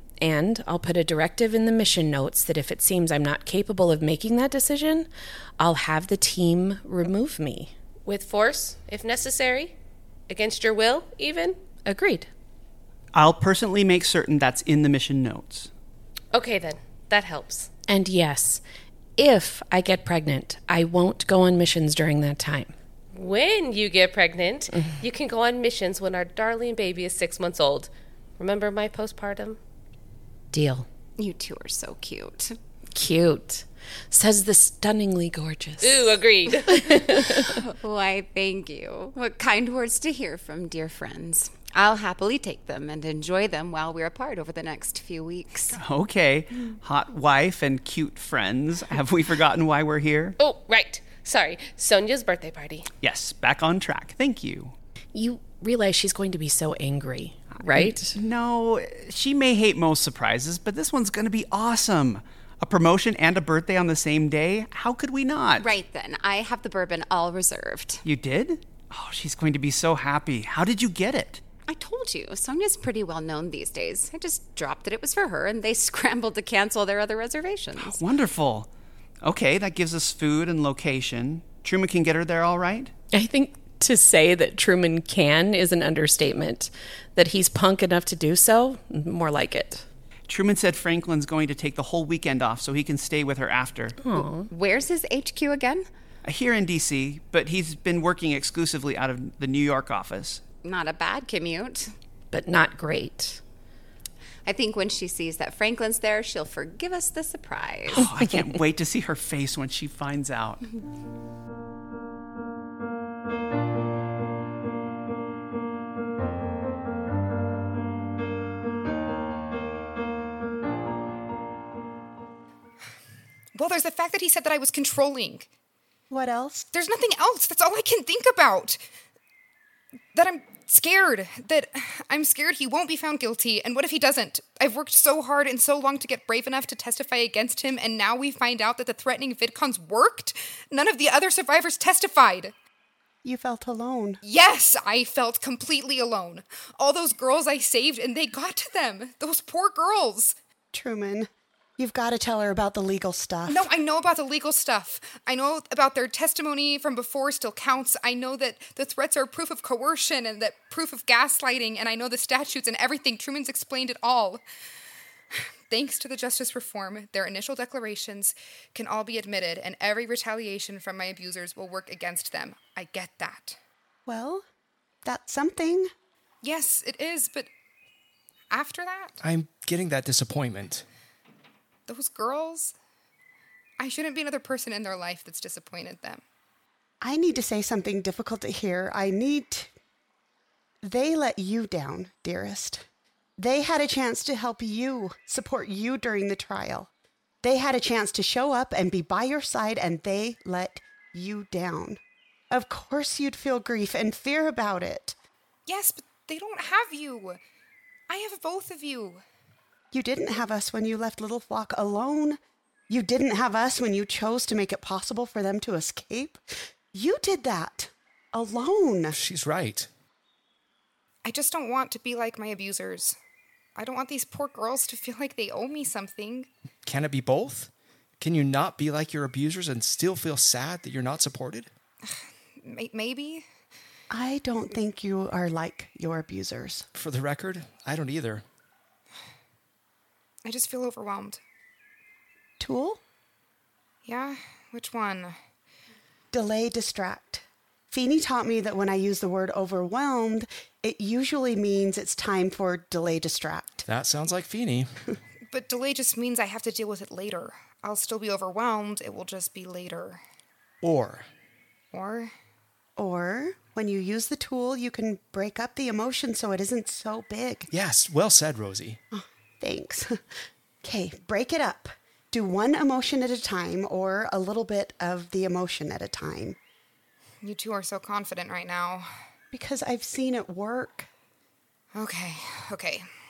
And I'll put a directive in the mission notes that if it seems I'm not capable of making that decision, I'll have the team remove me. With force, if necessary, against your will, even. Agreed. I'll personally make certain that's in the mission notes. Okay, then. That helps. And yes, if I get pregnant, I won't go on missions during that time. When you get pregnant, you can go on missions when our darling baby is six months old. Remember my postpartum? Deal. You two are so cute. Cute. Says the stunningly gorgeous. Ooh, agreed. Why, thank you. What kind words to hear from dear friends. I'll happily take them and enjoy them while we're apart over the next few weeks. Okay, hot wife and cute friends. Have we forgotten why we're here? oh, right. Sorry. Sonia's birthday party. Yes, back on track. Thank you. You realize she's going to be so angry, right? No, she may hate most surprises, but this one's going to be awesome. A promotion and a birthday on the same day? How could we not? Right then, I have the bourbon all reserved. You did? Oh, she's going to be so happy. How did you get it? I told you, Sonia's pretty well known these days. I just dropped that it was for her, and they scrambled to cancel their other reservations. Wonderful. Okay, that gives us food and location. Truma can get her there all right? I think to say that Truman can is an understatement. That he's punk enough to do so, more like it. Truman said Franklin's going to take the whole weekend off so he can stay with her after. Where's his HQ again? Here in DC, but he's been working exclusively out of the New York office. Not a bad commute. But not great. I think when she sees that Franklin's there, she'll forgive us the surprise. Oh, I can't wait to see her face when she finds out. Well, there's the fact that he said that I was controlling. What else? There's nothing else. That's all I can think about. That I'm scared. That I'm scared he won't be found guilty. And what if he doesn't? I've worked so hard and so long to get brave enough to testify against him, and now we find out that the threatening VidCons worked? None of the other survivors testified. You felt alone. Yes, I felt completely alone. All those girls I saved, and they got to them. Those poor girls. Truman, you've got to tell her about the legal stuff. No, I know about the legal stuff. I know about their testimony from before still counts. I know that the threats are proof of coercion and that proof of gaslighting, and I know the statutes and everything. Truman's explained it all. Thanks to the justice reform, their initial declarations can all be admitted, and every retaliation from my abusers will work against them. I get that. Well, that's something. Yes, it is, but after that, I'm getting that disappointment. those girls, I shouldn't be another person in their life that's disappointed them. I need to say something difficult to hear. I need. t- They let you down, dearest. They had a chance to help you, support you during the trial. They had a chance to show up and be by your side, and they let you down. Of course, you'd feel grief and fear about it. Yes, but they don't have you. I have both of you. You didn't have us when you left Little Flock alone. You didn't have us when you chose to make it possible for them to escape. You did that alone. She's right. I just don't want to be like my abusers. I don't want these poor girls to feel like they owe me something. Can it be both? Can you not be like your abusers and still feel sad that you're not supported? May maybe? I don't think you are like your abusers. For the record, I don't either. I just feel overwhelmed. Tool? Yeah? Which one? Delay, distract. Feeney taught me that when I use the word overwhelmed, it usually means it's time for delay, distract. That sounds like Feeney. But delay just means I have to deal with it later. I'll still be overwhelmed, it will just be later. Or Or, Or when you use the tool, you can break up the emotion so it isn't so big. Yes, well said, Rosie. Thanks. Okay, break it up. Do one emotion at a time or a little bit of the emotion at a time you two are so confident right now. because I've seen it work. Okay, okay.